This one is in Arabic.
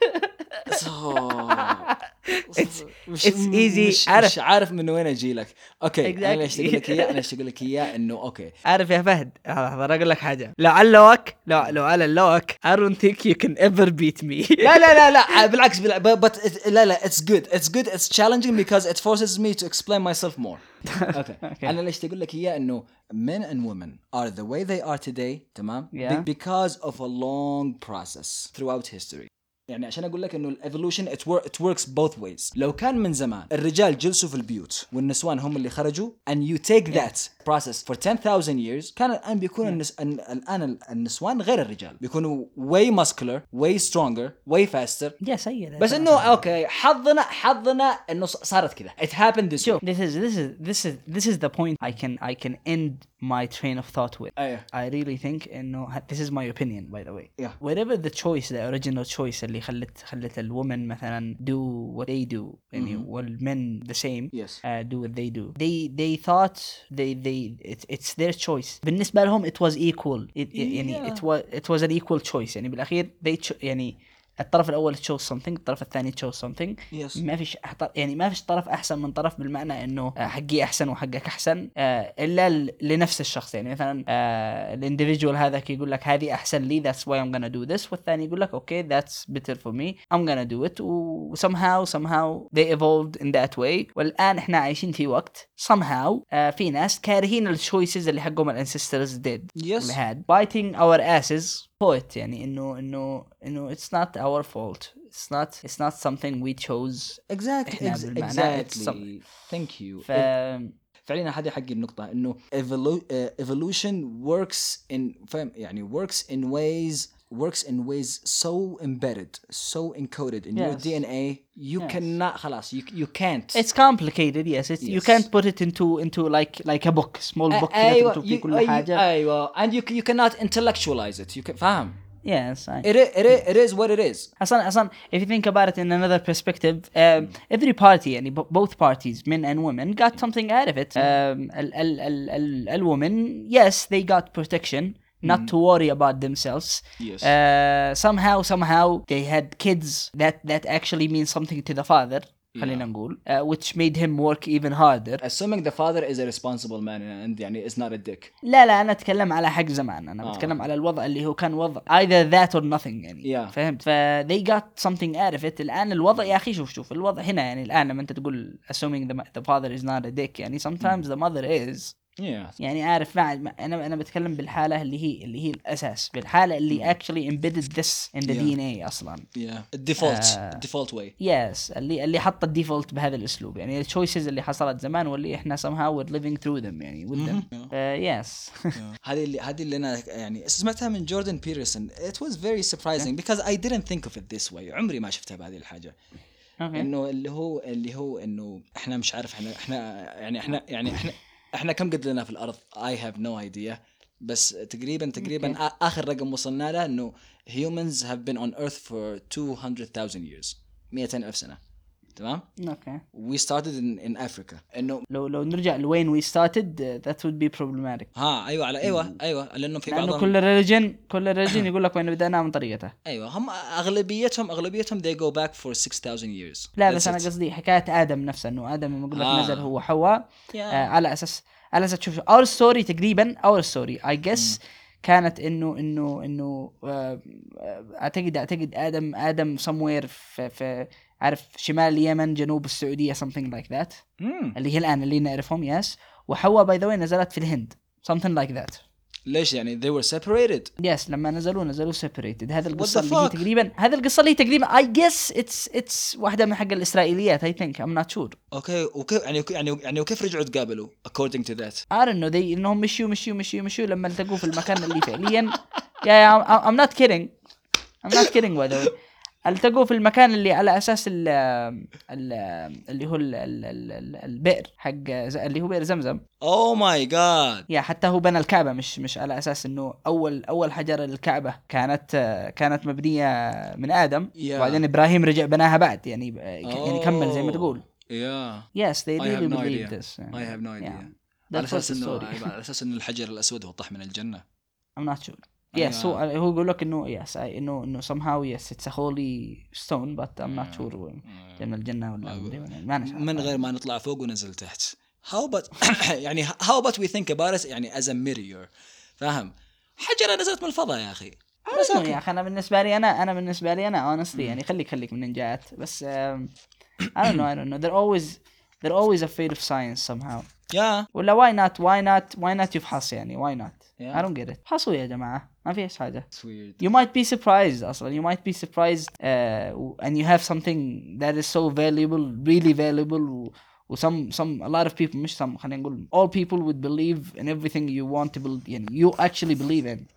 It's- مش it's easy. مش, عارف. مش عارف من وين اجي لك اوكي انا اللي اشتي Exactly. اقول لك اياه انا اشتي اقول لك اياه انه اوكي عارف يا فهد لحظه أنا اقول لك حاجه لو على اللوك لو لو على اللوك I don't think you can ever beat me لا لا لا لا بالعكس بالعكس but لا لا it's good it's good it's challenging because it forces me to explain myself more. Okay. انا ليش تقول لك اياه انه men and women are the way they are today تمام؟ Yeah. Be- because of a long process throughout history. يعني عشان اقول لك انه الايفولوشن it, wor- it works both ways. لو كان من زمان الرجال جلسوا في البيوت والنسوان هم اللي خرجوا and you take that process for 10,000 years كان الان بيكون النس... ال- الان ال- النسوان غير الرجال بيكونوا way muscular, way stronger, way faster يا سيد بس انه اوكي حظنا حظنا انه ص- صارت كذا it happened this way. شوف this is this is this is this is the point I can I can end my train of thought with. ايوه I really think انه this is my opinion by the way. Yeah. Whatever the choice the original choice اللي خلت خلت الwomen مثلا do what they do يعني والmen the same Mm-hmm. Yes. uh, do what they do. They they thought they they it, it's their choice. بالنسبة لهم it was equal. It, it, يعني Yeah. it was it was an equal choice يعني بالاخير they cho- يعني الطرف الاول chose something الطرف الثاني chose something Yes. ما فيش أحط- يعني ما فيش طرف احسن من طرف بالمعنى انه آه، حقي احسن وحقك احسن آه، الا ل- لنفس الشخص يعني مثلا الانديفيدوال هذاك يقول لك هذه احسن لي that's why I'm gonna do this والثاني يقول لك اوكي that's better for me I'm gonna do it و somehow somehow they evolved in that way والان احنا عايشين في وقت somehow آه، في ناس كارهين الشويسز اللي حقهم الانسسترز did Yes. we had biting our asses for it يعني انه انه انه it's not our fault it's not it's not something we chose exactly إحنا ex- بالمعنى it's exactly some- thank you ف فعليا هذه حقي النقطة انه evolu- uh, evolution works in فاهم يعني works in ways works in ways so embedded so encoded in your Yes. DNA you Yes. cannot خلاص you, you can't it's complicated yes, it's, you Yes. can't put it into into like like a book small book كده تكتب فيه you- كل حاجة ايوه and you, you cannot intellectualize it you can, فاهم yes I- it, i- it, i- it is what it is اصلا اصلا if you think about it in another perspective um, every party يعني bo- both parties men and women got something out of it um, ال ال ال ال الwomen yes they got protection not to worry about themselves Yes. uh, somehow somehow they had kids that that actually means something to the father خلينا نقول uh, which made him work even harder assuming the father is a responsible man and يعني is not a dick لا لا انا اتكلم على حق زمان انا آه. آه. بتكلم على الوضع اللي هو كان وضع either that or nothing يعني Yeah. فهمت ف they got something out of it الان الوضع يا اخي شوف شوف الوضع هنا يعني الان لما انت تقول assuming the, the father is not a dick يعني sometimes the mother is yeah يعني عارف ما ما- انا انا بتكلم بالحاله اللي هي اللي هي الاساس بالحاله اللي actually embedded this in the Yeah. DNA اصلا yeah default آه. default way يس اللي اللي حط الديفولت بهذا الاسلوب يعني التشويسز اللي حصلت زمان واللي احنا somehow we're living through them يعني with them مهم. يس هذه اللي هذه اللي انا يعني سمعتها من جوردن بيترسون it was very surprising because I didn't think of it this way عمري ما شفتها بهذه الحاجه اوكي انه اللي هو اللي هو انه احنا مش عارف احنا احنا يعني احنا يعني احنا احنا كم قد لنا في الارض I have no idea بس تقريبا تقريبا آ- اخر رقم وصلنا له انه humans have been on earth for 200,000 years 200,000 سنه تمام اوكي we started in, in Africa انه لو لو نرجع لوين وي ستارتد ذات وود بي بروبلماتيك ها ايوه على ايوه ايوه لانه في لانه بعضهم كل ريليجن كل ريليجن يقول لك وين بدأنا من طريقته ايوه هم اغلبيتهم اغلبيتهم they go back for 6000 years لا That's بس انا it. قصدي حكايه ادم نفسه انه ادم لما يقول لك آه. نزل هو حواء آه، Yeah. على اساس على اساس تشوف اور ستوري تقريبا اور ستوري اي جس كانت انه انه انه آه، آه، اعتقد اعتقد ادم ادم سموير في في عارف شمال اليمن جنوب السعوديه something like that مم. اللي هي الان اللي نعرفهم يس وحواء باي ذا نزلت في الهند something like that ليش يعني they were separated يس لما نزلوا نزلوا سيبريتد هذا the القصه اللي هي fuck? تقريبا هذا القصه اللي هي تقريبا اي جس اتس اتس واحده من حق الاسرائيليات اي ثينك ام نوت شور اوكي وكيف يعني يعني يعني وكيف رجعوا تقابلوا according to that ار انه ذي انهم مشيوا مشيوا مشيوا مشيوا لما التقوا في المكان اللي فعليا يا ام نوت كيدنج ام نوت كيدنج باي ذا التقوا في المكان اللي على اساس ال ال اللي هو ال- ال- ال- ال- البئر حق ز- اللي هو بئر زمزم اوه ماي جاد يا حتى هو بنى الكعبه مش مش على اساس انه اول اول حجر الكعبه كانت كانت مبنيه من ادم Yeah. وبعدين ابراهيم رجع بناها بعد يعني يعني كمل زي ما Oh. تقول يا Yes, they I really have no believe idea. this. I have no idea. Yeah. على That was اساس the انه story. على اساس انه الحجر الاسود وضح من الجنه I'm not sure. Yes, هو هو يقول لك انه yes, I انه انه somehow yes it's a holy stone but I'm not Yeah. sure when- آه. جاي من الجنة ولا ما مدري وين، ما أنا شايف. من غير ما نطلع فوق وننزل تحت how about يعني how about we think about it يعني as a mirror فاهم حجره نزلت من الفضاء يا اخي بس أوكي، يا اخي انا بالنسبه لي انا انا بالنسبه لي انا Mm. honestly يعني خليك خليك من النجات بس um, I don't know I don't know they're always they're always afraid of science somehow يا ولا why not why not why not يفحص يعني why not Yeah. I don't get it فحصوا يا جماعه ما فيش حاجه It's weird. you might be surprised اصلا you might be surprised uh, and you have something that is so valuable really valuable و- و some some a lot of people مش some خلينا نقول all people would believe in everything you want to believe يعني you actually believe in